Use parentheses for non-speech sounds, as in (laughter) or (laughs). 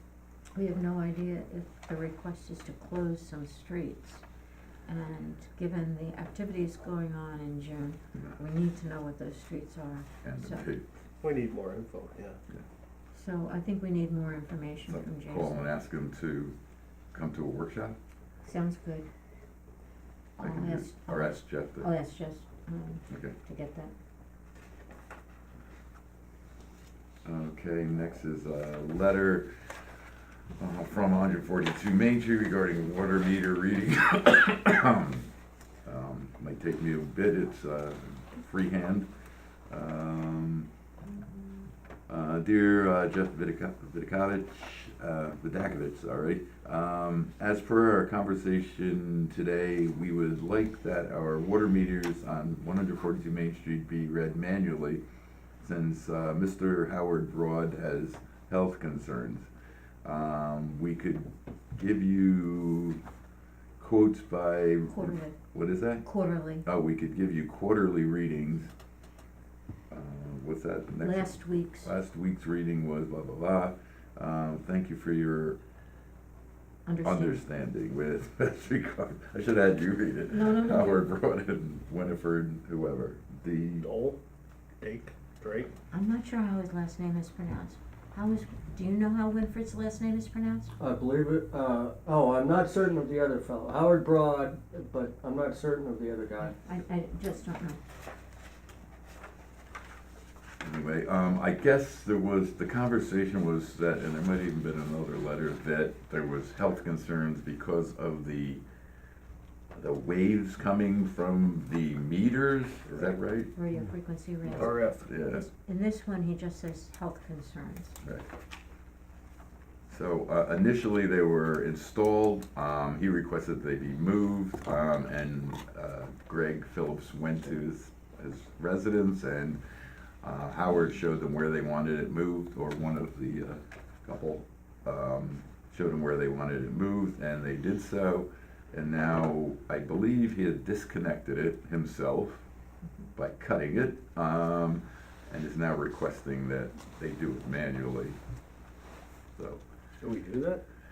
we have no idea if the request is to close some streets. And given the activities going on in June, we need to know what those streets are. and the So- chief, We need more info, yeah. So I think we need more information so from call and Jason. ask him to come to a workshop? Sounds good. I can I'll do- ask, Or ask Jeff, to- I'll ask Jess, um, okay. to get that. Okay, next is a letter uh, from 142 Main Street regarding water meter reading. (coughs) Um, Might take me a bit, it's uh, freehand. Um, uh, Dear uh, Jeff Vidakovich, Vidakovich, sorry. um, As per our conversation today, we would like that our water meters on 142 Main Street be read manually since uh, Mr. Howard Broad has health concerns. Um, we could give you quotes by Quarterly, what is that? quarterly. Oh, we could give you quarterly readings. Uh, what's that? Next Last week's, last week's reading was blah blah blah. Um, thank you for your understand. understanding with (laughs) best regard. I should add you read it. No, no, no. Howard Broad and Winifred, whoever. The Dole, Dake, Drake, I'm not sure how his last name is pronounced. How is, do you know how Winfred's last name is pronounced? I believe it. Uh, oh, I'm not certain of the other fellow, Howard Broad, but I'm not certain of the other guy. I, I just don't know. Anyway, um, I guess there was, the conversation was that, and there might even been another letter, that there was health concerns because of the, the waves coming from the meters, is that right? Hmm. Radio frequency range. RF. Yeah, In this one, he just says health concerns. so, uh, initially they were installed, um, he requested they be moved, um, and, uh, Greg Phillips went to his, his residence and, uh, Howard showed them where they wanted it moved, or one of the, uh, couple, um, showed them where they wanted it moved, and they did so. And now, I believe he had disconnected it himself by cutting it, um, and is now requesting that they do it manually. So, Do we do that?